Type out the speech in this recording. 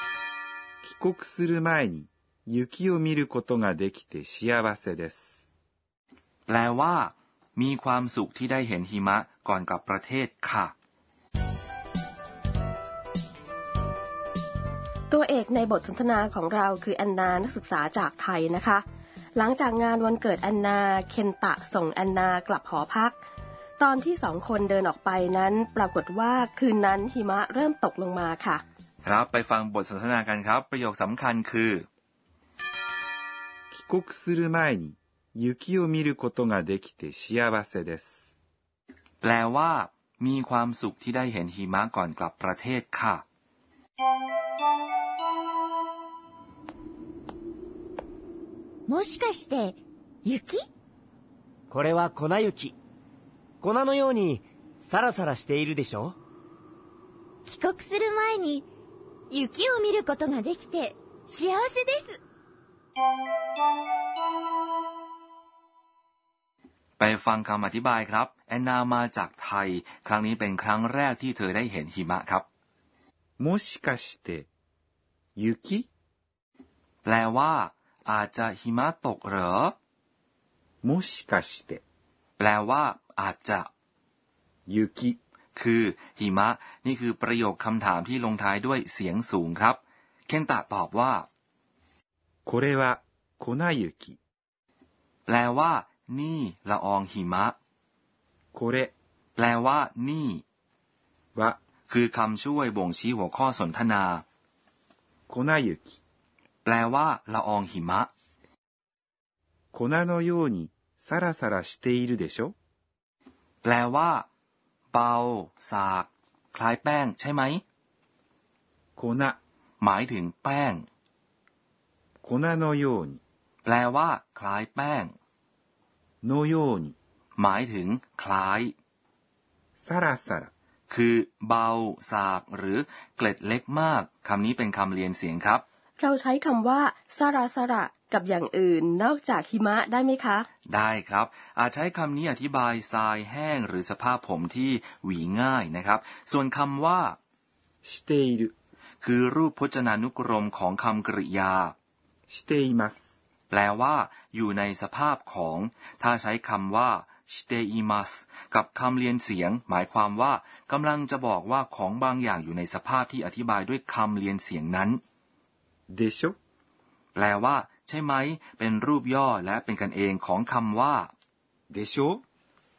帰国する前に雪を見ることができて幸せです。 แปลว่า มีความสุขที่ได้เห็นหิมะก่อนกลับประเทศค่ะ ตัวเอกในบทสนทนาของเราคือแอนนานักศึกษาจากไทยนะคะ หลังจากงานวันเกิดแอนนาเคนตะส่งแอนนากลับหอพัก ตอนที่สองคนเดินออกไปนั้นปรากฏว่าคืนนั้นหิมะเริ่มตกลงมาค่ะ ครับไปฟังบทสนทนากันครับ ประโยคสำคัญคือ 帰国する前に雪を見ることができて幸せです。 แปลว่า มีความสุขที่ได้เห็นหิมะก่อนกลับประเทศค่ะ もしかして、雪これは粉雪。粉のようにサラサラしているでしょ帰国する前に、雪を見ることができて、幸せです。 ไปฟังคำอธิบายครับ แอนนามาจากไทย ครั้งนี้เป็นครั้งแรกที่เธอได้เห็นหิมะครับ もしかして、雪 แปลว่า อาจจะหิมะตกเหรอ もしかして、 แปลว่า อาจจะ 雪。 คือหิมะ นี่คือประโยคคำถามที่ลงท้ายด้วยเสียงสูงครับ เคนตะตอบว่า これは粉雪。 แปลว่า นี่ละอองหิมะ これ แปลว่า นี่ は คือคำช่วยบ่งชี้หัวข้อสนทนา 粉雪。 แปลว่า ละอองหิมะ 粉のようにサラサラしているでしょ แปลว่า เบา สาก คล้ายแป้งใช่ไหม 粉、 หมายถึงแป้ง 粉のように、 แปลว่า คล้ายแป้ง のように、 หมายถึง คล้าย サラサラ、 คือเบา สาก หรือเกล็ดเล็กมากคำนี้เป็นคำเรียนเสียงครับ เราใช้คำว่าสาราสระกับอย่างอื่น นอกจากหิมะได้ไหมคะ ได้ครับ อาจใช้คำนี้อธิบายทรายแห้ง หรือสภาพผมที่หวีง่ายนะครับ ส่วนคำว่า している、 คือรูปพจนานุกรมของคำกริยา しています。 แปลว่า อยู่ในสภาพของ ถ้าใช้คำว่า stay i m a s กับคำเรียนเสียง หมายความว่ากำลังจะบอกว่าของบางอย่างอยู่ในสภาพที่อธิบายด้วยคำเรียนเสียงนั้น でしょ แปลว่า ใช่ไหม เป็นรูปย่อและเป็นกันเองของคำว่า でしょ